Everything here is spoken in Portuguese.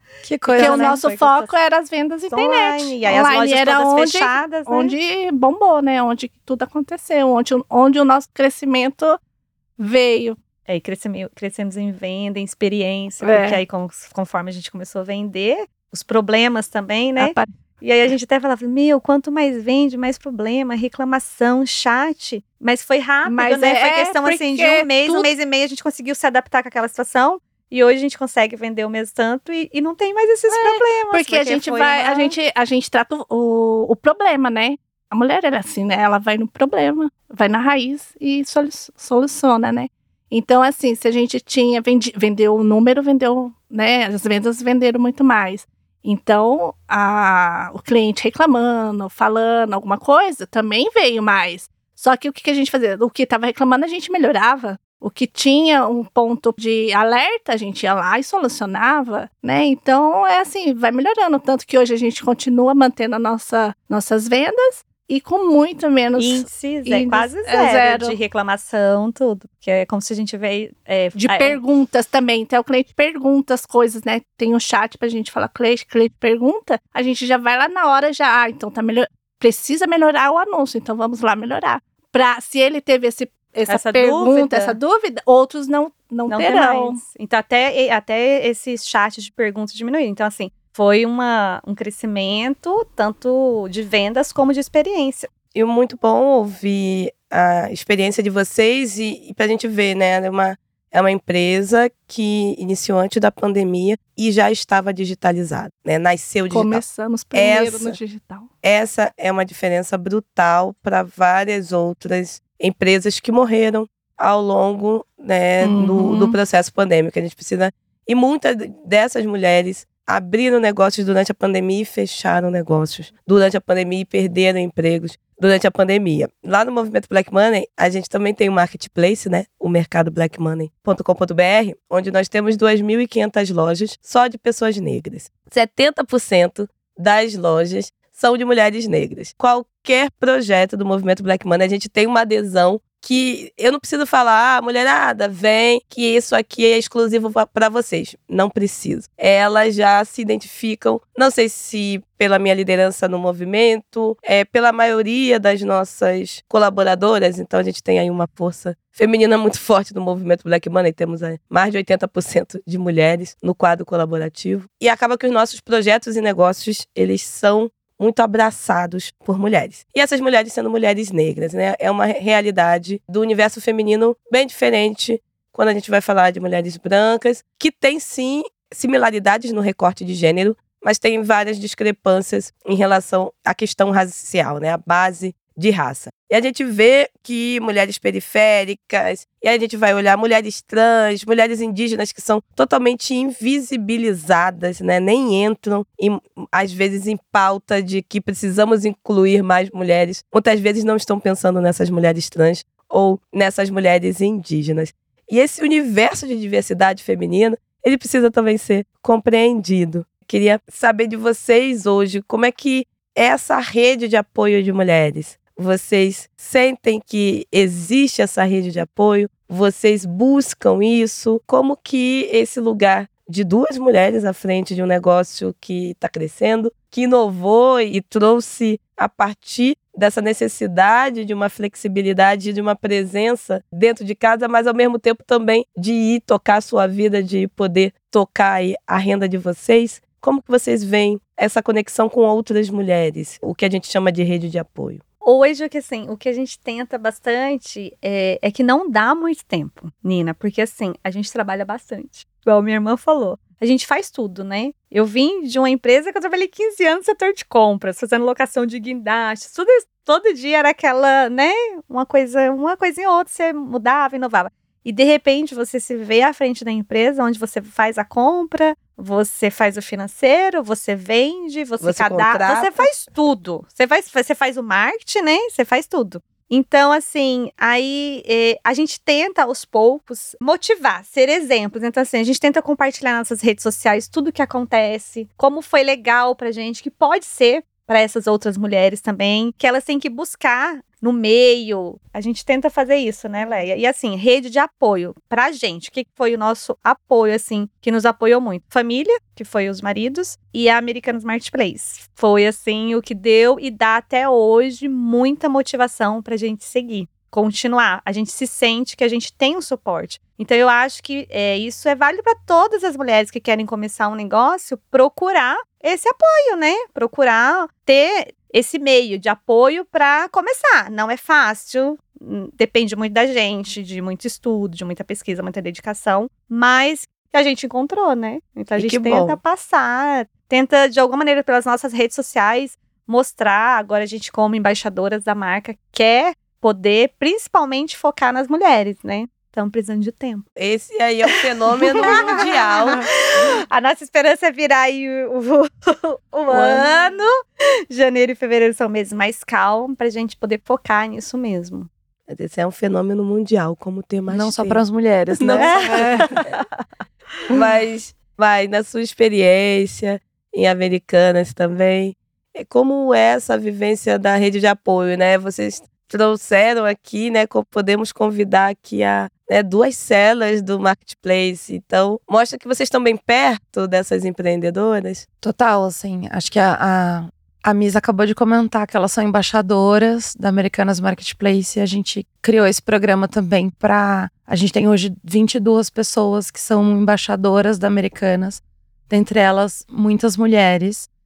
que coisa, Porque né? o nosso foco era as vendas internet. Online. E aí online as lojas era todas onde, fechadas, né? Onde bombou, né? Onde tudo aconteceu. Onde, onde o nosso crescimento veio. É, e crescemos, crescemos em venda, em experiência. É. Porque aí, conforme a gente começou a vender, os problemas também, né? Apare e aí a gente até falava, meu, quanto mais vende, mais problema, reclamação, chat. Mas foi rápido, Mas né? É, foi questão assim de um mês, tudo... um mês e meio a gente conseguiu se adaptar com aquela situação. E hoje a gente consegue vender o mesmo tanto e, e não tem mais esses é, problemas. Porque, porque, a gente vai, uma... a gente, a gente trata o, o problema, né? A mulher é assim, né? Ela vai no problema, vai na raiz e soluciona, né? Então, assim, se a gente tinha vendi, vendeu o número, vendeu, né? As vendas venderam muito mais. Então, a, o cliente reclamando, falando alguma coisa, também veio mais. Só que o que, que a gente fazia? O que estava reclamando, a gente melhorava. O que tinha um ponto de alerta, a gente ia lá e solucionava, né? Então, é assim, vai melhorando. Tanto que hoje a gente continua mantendo nossa, nossas vendas, e com muito menos índices, é quase zero, é zero, de reclamação, tudo. Porque é como se a gente veio. É, de é, perguntas também. Então o cliente pergunta as coisas, né? Tem um chat pra gente falar, cliente, cliente pergunta, a gente já vai lá na hora já, ah, então tá melhor. Precisa melhorar o anúncio, então vamos lá melhorar. Pra, se ele teve esse, essa, essa pergunta, dúvida, essa dúvida, outros não, não, não terão. Então, até, até esses chats de perguntas diminuíram. Então, assim, foi uma, um crescimento tanto de vendas como de experiência. E muito bom ouvir a experiência de vocês e, e para a gente ver, né? É uma, é uma empresa que iniciou antes da pandemia e já estava digitalizada, né? Nasceu digital. Começamos primeiro essa, no digital. Essa é uma diferença brutal para várias outras empresas que morreram ao longo né, uhum. do, do processo pandêmico. A gente precisa. E muitas dessas mulheres abriram negócios durante a pandemia e fecharam negócios durante a pandemia e perderam empregos durante a pandemia. Lá no movimento Black Money, a gente também tem o um marketplace, né? O mercado blackmoney.com.br, onde nós temos 2.500 lojas só de pessoas negras. 70% das lojas são de mulheres negras. Qualquer projeto do movimento Black Money, a gente tem uma adesão que eu não preciso falar, ah, mulherada, vem, que isso aqui é exclusivo para vocês. Não preciso. Elas já se identificam, não sei se pela minha liderança no movimento, é pela maioria das nossas colaboradoras, então a gente tem aí uma força feminina muito forte no movimento Black Money, temos mais de 80% de mulheres no quadro colaborativo. E acaba que os nossos projetos e negócios, eles são muito abraçados por mulheres. E essas mulheres sendo mulheres negras, né? É uma realidade do universo feminino bem diferente quando a gente vai falar de mulheres brancas, que tem sim similaridades no recorte de gênero, mas tem várias discrepâncias em relação à questão racial, né? A base de raça. E a gente vê que mulheres periféricas, e a gente vai olhar mulheres trans, mulheres indígenas que são totalmente invisibilizadas, né? Nem entram, em, às vezes, em pauta de que precisamos incluir mais mulheres. Muitas vezes não estão pensando nessas mulheres trans ou nessas mulheres indígenas. E esse universo de diversidade feminina, ele precisa também ser compreendido. Queria saber de vocês hoje como é que é essa rede de apoio de mulheres vocês sentem que existe essa rede de apoio? Vocês buscam isso? Como que esse lugar de duas mulheres à frente de um negócio que está crescendo, que inovou e trouxe a partir dessa necessidade de uma flexibilidade, de uma presença dentro de casa, mas ao mesmo tempo também de ir tocar a sua vida, de poder tocar a renda de vocês. Como que vocês veem essa conexão com outras mulheres, o que a gente chama de rede de apoio? Hoje o que assim, o que a gente tenta bastante é, é que não dá muito tempo, Nina, porque assim, a gente trabalha bastante. Igual minha irmã falou. A gente faz tudo, né? Eu vim de uma empresa que eu trabalhei 15 anos no setor de compras, fazendo locação de guindastes, tudo todo dia era aquela, né, uma coisa, uma coisinha ou outra, você mudava, inovava. E de repente você se vê à frente da empresa onde você faz a compra, você faz o financeiro, você vende, você, você cadastra, você faz tudo. Você faz, você faz o marketing, né? Você faz tudo. Então, assim, aí eh, a gente tenta aos poucos motivar, ser exemplos. Então, assim, a gente tenta compartilhar nas nossas redes sociais tudo o que acontece, como foi legal pra gente, que pode ser para essas outras mulheres também, que elas têm que buscar no meio. A gente tenta fazer isso, né, Leia? E assim, rede de apoio pra gente. O que foi o nosso apoio, assim, que nos apoiou muito? Família, que foi os maridos, e a Americanos Marketplace. Foi, assim, o que deu e dá até hoje muita motivação pra gente seguir continuar. A gente se sente que a gente tem um suporte. Então eu acho que é, isso é válido para todas as mulheres que querem começar um negócio, procurar esse apoio, né? Procurar ter esse meio de apoio para começar. Não é fácil, hum, depende muito da gente, de muito estudo, de muita pesquisa, muita dedicação, mas que a gente encontrou, né? Então a e gente tenta bom. passar, tenta de alguma maneira pelas nossas redes sociais mostrar, agora a gente como embaixadoras da marca quer poder principalmente focar nas mulheres, né? Estão precisando de tempo. Esse aí é o fenômeno mundial. A nossa esperança é virar aí o, o, o ano. Janeiro e fevereiro são meses mais calmos para a gente poder focar nisso mesmo. Esse é um fenômeno mundial, como ter mais Não tempo. só para as mulheres, né? É. Mas, vai, na sua experiência, em Americanas também, é como é essa vivência da rede de apoio, né? Vocês trouxeram aqui, né? Podemos convidar aqui a né, duas celas do marketplace. Então, mostra que vocês estão bem perto dessas empreendedoras. Total, assim. Acho que a, a, a Miss acabou de comentar que elas são embaixadoras da Americanas Marketplace e a gente criou esse programa também para. A gente tem hoje 22 pessoas que são embaixadoras da Americanas, dentre elas muitas mulheres,